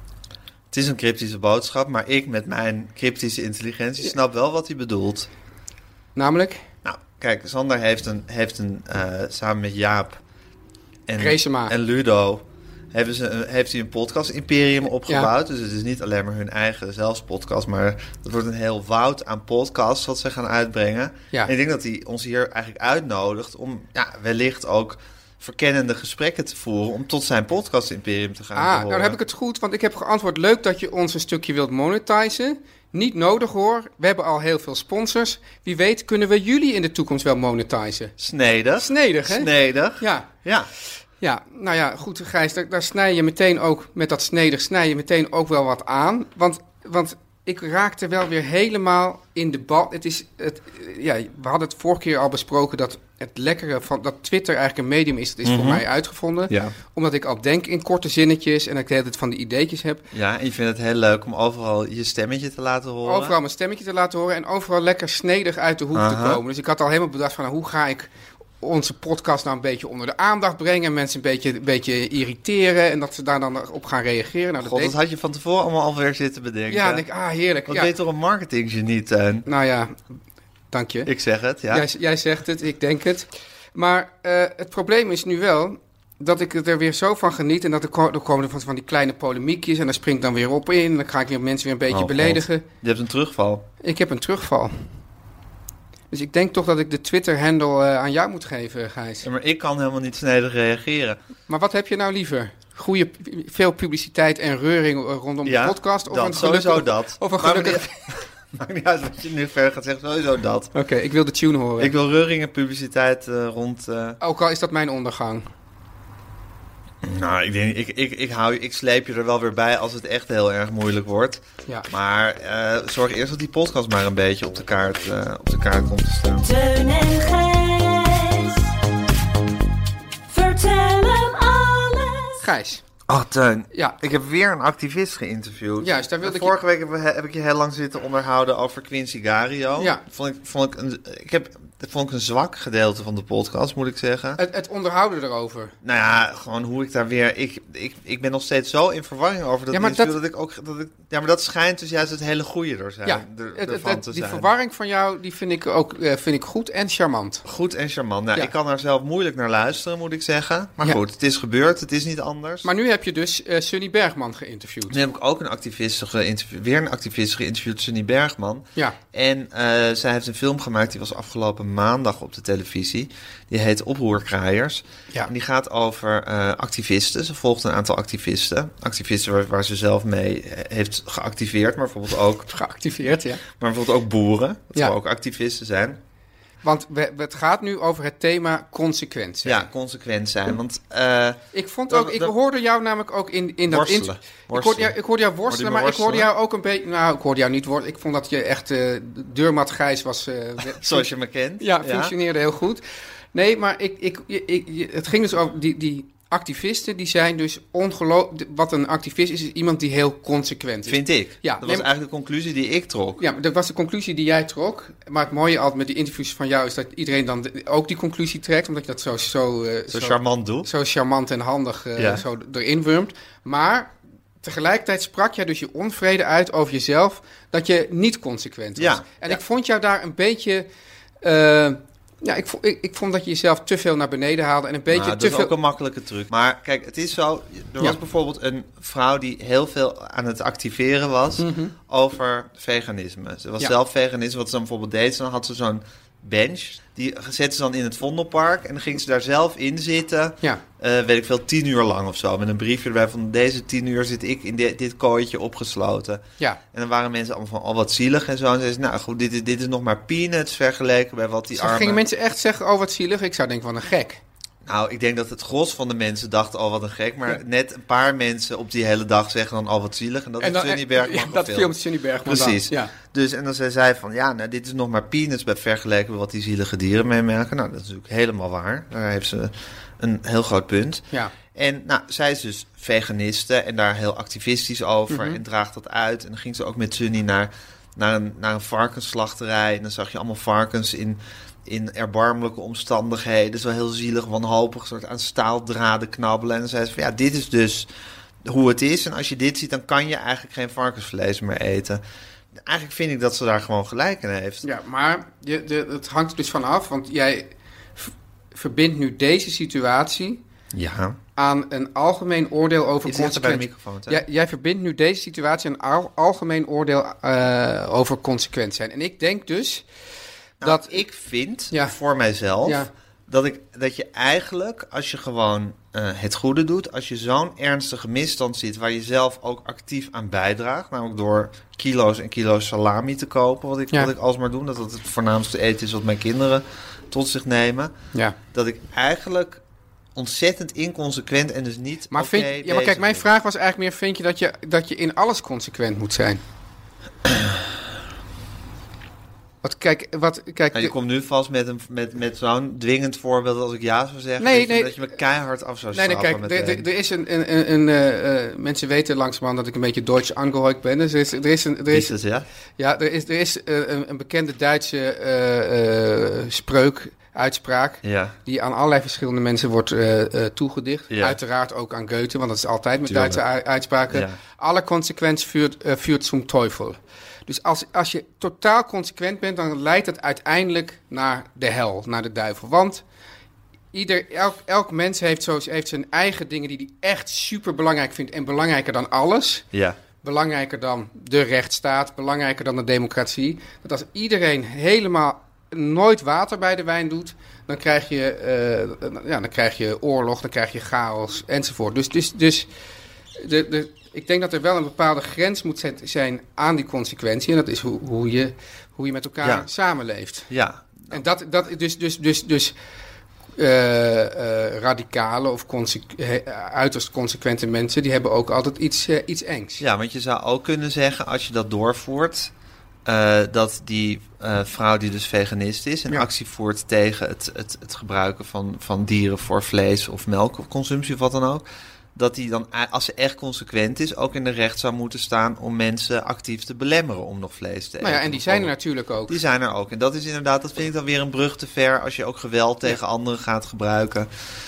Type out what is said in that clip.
Het is een cryptische boodschap, maar ik met mijn cryptische intelligentie snap wel wat hij bedoelt. Namelijk, Nou, kijk, Sander heeft een, heeft een eh, samen met Jaap en, Reesema. en Ludo hebben ze, een- heeft hij een podcast imperium opgebouwd. Dus het is niet alleen maar hun eigen zelfspodcast, maar het wordt een heel woud aan podcasts wat ze gaan uitbrengen. Ja. En ik denk dat hij ons hier eigenlijk uitnodigt om ja, wellicht ook verkennende gesprekken te voeren om tot zijn podcast imperium te gaan ah, nou behoren. dan heb ik het goed, want ik heb geantwoord, leuk dat je ons een stukje wilt monetizen. Niet nodig hoor, we hebben al heel veel sponsors. Wie weet kunnen we jullie in de toekomst wel monetizen. Snedig. Snedig, hè? Snedig. Ja, Ja. Ja, nou ja, goed Gijs, daar, daar snij je meteen ook, met dat snedig snij je meteen ook wel wat aan. Want, want ik raakte wel weer helemaal in de bal. Het is, het, ja, we hadden het vorige keer al besproken dat het lekkere van, dat Twitter eigenlijk een medium is, dat is voor mij uitgevonden. Ja. Omdat ik al denk in korte zinnetjes en dat ik de hele tijd van die ideetjes heb. Ja, en je vindt het heel leuk om overal je stemmetje te laten horen. Overal mijn stemmetje te laten horen en overal lekker snedig uit de hoek Aha. te komen. Dus ik had al helemaal bedacht van nou, hoe ga ik onze podcast nou een beetje onder de aandacht brengen. Mensen een beetje, een beetje irriteren en dat ze daar dan op gaan reageren. Nou, dat God, deed- dat had je van tevoren allemaal alweer zitten bedenken. ja, dan denk ik, ah heerlijk. Wat Ja. ben je toch een marketinggenie, Teun? Nou ja, dank je. Ik zeg het, ja. Jij, jij zegt het, ik denk het. Maar eh, het probleem is nu wel dat ik er weer zo van geniet. En dat er, ko- er komen van, van die kleine polemiekjes. En daar spring ik dan weer op in. En dan ga ik weer mensen weer een beetje Oh, God. beledigen. Je hebt een terugval. Ik heb een terugval. Dus ik denk toch dat ik de Twitter-handle eh, aan jou moet geven, Gijs. Ja, maar ik kan helemaal niet snedig reageren. Maar wat heb je nou liever? Goede, veel publiciteit en reuring eh, rondom Ja, de podcast? Of dat, een gelukkig... sowieso dat. Of een Maar gelukkig... Maakt niet uit wat je nu verder gaat zeggen, sowieso dat. Oké, ik wil de tune horen. Ik wil reuringen publiciteit eh, rond... eh, Ook al is dat mijn ondergang. nou, ik, denk, ik, ik, ik, hou, ik sleep je er wel weer bij als het echt heel erg moeilijk wordt. Ja. Maar eh, zorg eerst dat die podcast maar een beetje op de kaart, eh, op de kaart komt te staan. Teun en Gijs. Vertel hem alles. Gijs. Ach, Ah, Teun. Ja. Ik heb weer een activist geïnterviewd. Juist, daar wilde En ik je- Vorige week heb, we- heb ik je heel lang zitten onderhouden over Quincy Gario. Ja. Vond ik, vond ik, een, ik heb Dat vond ik een zwak gedeelte van de podcast, moet ik zeggen. Het, het onderhouden erover. Nou ja, gewoon hoe ik daar weer. Ik, ik, ik ben nog steeds zo in verwarring over dat Ja, maar interview dat- dat ik ook. Dat ik, ja, maar dat schijnt dus juist het hele goede er zijn, Ja, er- het- het- ervan het- te die zijn. verwarring van jou die vind ik ook eh, vind ik goed en charmant. Goed en charmant. Nou, Ja. Ik kan daar zelf moeilijk naar luisteren, moet ik zeggen. Maar Ja. goed, het is gebeurd, het is niet anders. Maar nu heb je dus eh, Sunny Bergman geïnterviewd. nu heb ik ook een activiste geïnterviewd, weer een activist geïnterviewd, Sunny Bergman. Ja. En eh, zij heeft een film gemaakt, die was afgelopen maandag op de televisie. Die heet Oproerkraaiers. Ja. En die gaat over eh, activisten. Ze volgt een aantal activisten. Activisten waar, waar ze zelf mee eh, heeft geactiveerd, maar bijvoorbeeld ook, Geactiveerd, ja. maar bijvoorbeeld ook boeren. Dat Ja. zou ook activisten zijn. Want we, we- het gaat nu over het thema consequenties. Ja, consequent zijn. Want eh, Ik vond Dat- ook, ik dat- hoorde jou namelijk ook in, in dat Worstelen. interview- Ik hoorde, Worstelen. jou, ik hoorde jou worstelen, Hoorde maar je me ik hoorde worstelen? jou ook een beetje. Nou, ik hoorde jou niet worstelen. Ik vond dat je echt eh deurmat grijs was. eh, zoals je me kent. Ja, functioneerde heel goed. Nee, maar ik, ik, ik, je- het ging dus over die, die activisten, die zijn dus ongelooflijk. Wat een activist is, is iemand die heel consequent is. Vind ik. Ja, dat was nee, maar- eigenlijk de conclusie die ik trok. Ja, maar dat was de conclusie die jij trok. Maar het mooie altijd met die interviews van jou is dat iedereen dan de- ook die conclusie trekt, omdat je dat zo, zo, eh, Zo charmant doe. zo charmant en handig eh, Ja. zo erin wurmt. Maar tegelijkertijd sprak jij dus je onvrede uit over jezelf dat je niet consequent was. Ja, en ja. ik vond jou daar een beetje. eh, ja, ik, vo- ik, ik vond dat je jezelf te veel naar beneden haalde en een beetje Nou, dat te is veel. ook een makkelijke truc. Maar kijk, het is zo. Er Ja. was bijvoorbeeld een vrouw die heel veel aan het activeren was over veganisme. Ze was Mhm. Ja. zelf veganisme. Wat ze dan bijvoorbeeld deed, ze dan had ze zo'n bench. Die zette ze dan in het Vondelpark. En dan ging ze daar zelf in zitten. Ja. eh, weet ik veel, tien uur lang of zo. Met een briefje erbij van deze tien uur zit ik in dit- dit kooitje opgesloten. Ja. En dan waren mensen allemaal van, oh wat zielig en zo. En ze zei, nou goed, dit, is- dit is nog maar peanuts vergeleken bij wat die Dus dan armen... gingen mensen echt zeggen, oh wat zielig. Ik zou denken van een gek. Nou, ik denk dat het gros van de mensen dacht, oh wat een gek. Maar net een paar mensen op die hele dag zeggen dan, oh wat zielig. En dat en is dan, Sunny ja, Bergman dat gefilmd. filmt Sunny Bergman dan. Precies. Ja. Dus, en dan zei zij van, ja, nou, dit is nog maar peanuts bij vergeleken met wat die zielige dieren meemaken. Nou, dat is natuurlijk helemaal waar. Daar heeft ze een heel groot punt. Ja. En nou, zij is dus veganiste en daar heel activistisch over en draagt dat uit. En dan ging ze ook met Sunny naar, naar, een, naar een varkensslachterij. En dan zag je allemaal varkens in, in erbarmelijke omstandigheden. Zo heel zielig, wanhopig, soort aan staaldraden knabbelen. En dan zei ze van, ja, dit is dus hoe het is. En als je dit ziet, dan kan je eigenlijk geen varkensvlees meer eten. Eigenlijk vind ik dat ze daar gewoon gelijk in heeft. Ja, maar je, de, het hangt er dus van af, want jij v- verbindt nu deze situatie Ja. aan een algemeen oordeel over Iets dichter bij de consequenties. microfoon. hè? Jij, jij verbindt nu deze situatie aan al, algemeen oordeel eh, over consequent zijn. En ik denk dus Nou, dat... ik vind Ja. voor mijzelf Ja. dat, ik, dat je eigenlijk, als je gewoon eh, het goede doet, als je zo'n ernstige misstand ziet waar je zelf ook actief aan bijdraagt, namelijk door kilo's en kilo's salami te kopen, wat ik, Ja. wat ik alsmaar doe, dat dat het voornaamste eten is wat mijn kinderen tot zich nemen, ja. dat ik eigenlijk ontzettend inconsequent en dus niet. Maar, oké vind, ja, maar bezig kijk, mijn ben. vraag was eigenlijk meer, vind je dat je, dat je in alles consequent moet zijn? Wat, kijk, wat, kijk, Nou, je komt nu vast met, een- met, met zo'n dwingend voorbeeld als ik ja zou zeggen. Nee, dat, je, nee. dat je me keihard af zou Nee, nee, straffen. kijk, er- meteen. er er is een... een, een, een, eh, eh, mensen weten langzamerhand dat ik een beetje Duits angehooid ben. Dus er is, er is, een, er is, Is het, ja? ja, er is, er is eh, een, een bekende Duitse eh, eh, spreuk, uitspraak... Ja. die aan allerlei verschillende mensen wordt eh, eh, toegedicht. Ja. Uiteraard ook aan Goethe, want dat is altijd met Tuurlijk. Duitse u- uitspraken. Ja. Alle consequentie vuurt, eh, vuurt zum Teufel. Dus als, als je totaal consequent bent, dan leidt het uiteindelijk naar de hel, naar de duivel. Want ieder, elk, elk mens heeft, zo, heeft zijn eigen dingen die hij echt super belangrijk vindt. En belangrijker dan alles. Ja. Belangrijker dan de rechtsstaat, belangrijker dan de democratie. Dat als iedereen helemaal nooit water bij de wijn doet, dan krijg je, eh, ja, dan krijg je oorlog, dan krijg je chaos enzovoort. Dus, dus, dus de, de, ik denk dat er wel een bepaalde grens moet zet- zijn aan die consequentie. En dat is hoe, hoe, je, hoe je met elkaar Ja. samenleeft. Ja. En dat, dat dus, dus, dus, dus eh, eh, radicale of consequ- eh, uiterst consequente mensen, die hebben ook altijd iets, eh, iets engs. ja, want je zou ook kunnen zeggen, als je dat doorvoert, eh, dat die eh, vrouw die dus veganist is en Ja. actie voert tegen het, het, het gebruiken van, van dieren voor vlees of melkconsumptie of wat dan ook, dat die dan, a- als ze echt consequent is, ook in de recht zou moeten staan om mensen actief te belemmeren om nog vlees te eten. Nou ja, en die zijn er natuurlijk ook. Die zijn er ook. En dat is inderdaad, dat vind ik dan weer een brug te ver als je ook geweld tegen anderen gaat gebruiken.